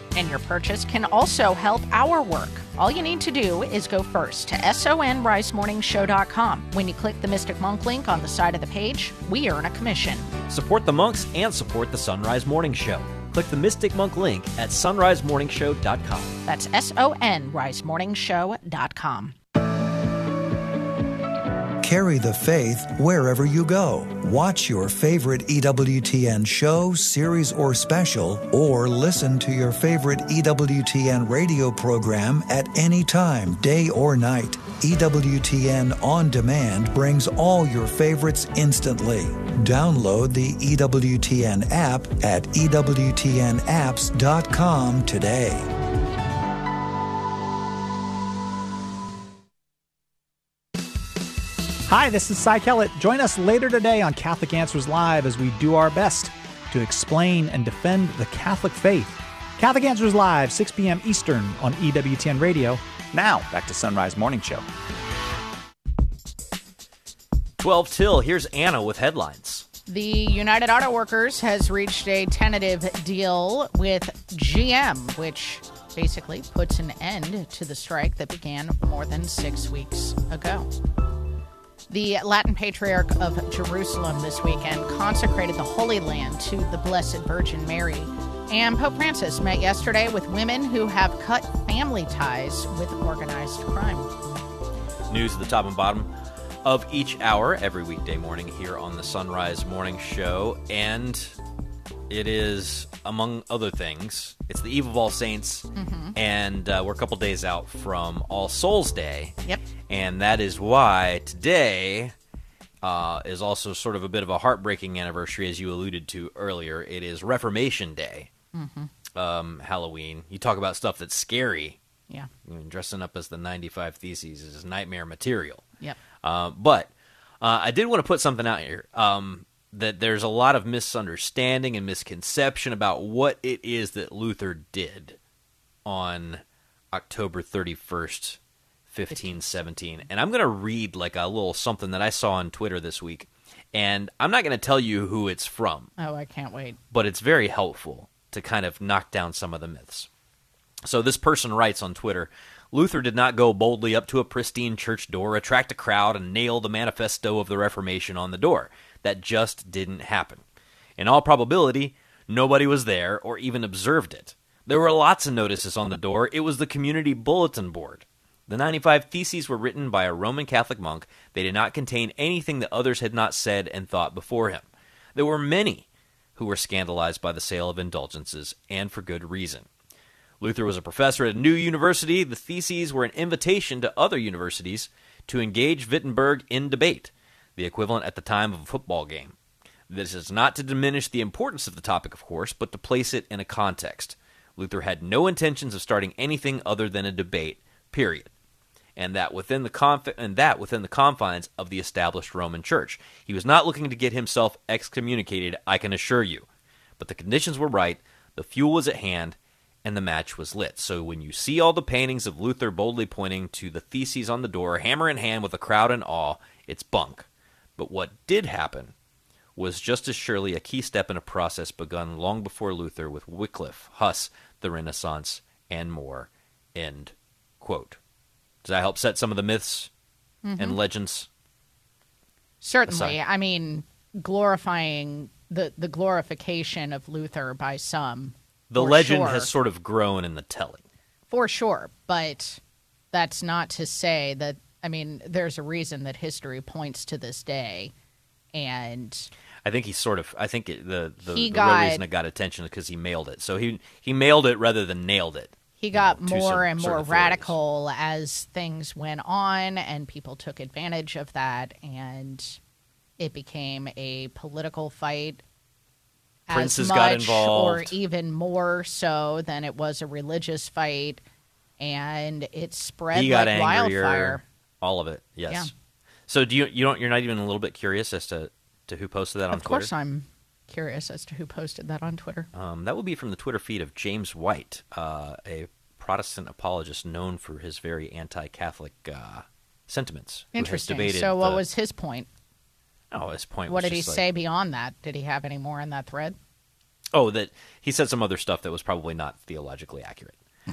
And your purchase can also help our work. All you need to do is go first to sonrisemorningshow.com. When you click the Mystic Monk link on the side of the page, we earn a commission. Support the monks and support the Sunrise Morning Show. Click the Mystic Monk link at sonrisemorningshow.com. That's S O N risemorningshow.com. Carry the faith wherever you go. Watch your favorite EWTN show, series, or special, or listen to your favorite EWTN radio program at any time, day or night. EWTN On Demand brings all your favorites instantly. Download the EWTN app at EWTNapps.com today. Hi, this is Cy Kellett. Join us later today on Catholic Answers Live as we do our best to explain and defend the Catholic faith. Catholic Answers Live, 6 p.m. Eastern on EWTN Radio. Now, back to Sunrise Morning Show. 12 till, here's Anna with headlines. The United Auto Workers has reached a tentative deal with GM, which basically puts an end to the strike that began more than six weeks ago. The Latin Patriarch of Jerusalem this weekend consecrated the Holy Land to the Blessed Virgin Mary. And Pope Francis met yesterday with women who have cut family ties with organized crime. News at the top and bottom of each hour every weekday morning here on the Sunrise Morning Show. And it is, among other things, it's the Eve of All Saints, Mhm. and uh, we're a couple days out from All Souls Day. Yep. And that is why today uh, is also sort of a bit of a heartbreaking anniversary, as you alluded to earlier. It is Reformation Day, Mhm. um, Halloween. You talk about stuff that's scary. Yeah. I mean, dressing up as the 95 Theses is nightmare material. Yep. Uh, but uh, I did want to put something out here um, that there's a lot of misunderstanding and misconception about what it is that Luther did on October 31st, 1517. And I'm going to read like a little something that I saw on Twitter this week. And I'm not going to tell you who it's from, Oh, I can't wait. but it's very helpful to kind of knock down some of the myths. So this person writes on Twitter Luther did not go boldly up to a pristine church door, attract a crowd, and nail the manifesto of the Reformation on the door. That just didn't happen. In all probability, nobody was there or even observed it. There were lots of notices on the door. It was the community bulletin board. The 95 Theses were written by a Roman Catholic monk. They did not contain anything that others had not said and thought before him. There were many who were scandalized by the sale of indulgences, and for good reason. Luther was a professor at a new university. The theses were an invitation to other universities to engage Wittenberg in debate, the equivalent at the time of a football game. This is not to diminish the importance of the topic, of course, but to place it in a context. Luther had no intentions of starting anything other than a debate, period. And that within the conf- and that within the confines of the established Roman Church. He was not looking to get himself excommunicated, I can assure you. But the conditions were right, the fuel was at hand, and the match was lit. So when you see all the paintings of Luther boldly pointing to the theses on the door, hammer in hand with a crowd in awe, it's bunk. But what did happen was just as surely a key step in a process begun long before Luther with Wycliffe, Huss, the Renaissance, and more. End quote. Does that help set some of the myths Mhm. and legends? Certainly. aside? I mean, glorifying the, the glorification of Luther by some. The legend sure. has sort of grown in the telling. For sure. But that's not to say that, I mean, there's a reason that history points to this day. And I think he sort of. I think it, the the, the got- real reason it got attention is because he mailed it. So he he mailed it rather than nailed it. he got to more some and more radical as things went on, and people took advantage of that, and it became a political fight. Princes as got involved. or even more so than it was a religious fight, and it spread like angrier. wildfire. All of it. Yes. Yeah. So do you you don't you're not even a little bit curious as to to who posted that on Of course, Twitter? I'm curious as to who posted that on Twitter. Um, that would be from the Twitter feed of James White, uh, a Protestant apologist known for his very anti-Catholic uh, sentiments. Interesting. So, what the- was his point? Oh, his point. What did he like- say beyond that? Did he have any more in that thread? Oh, that he said some other stuff that was probably not theologically accurate.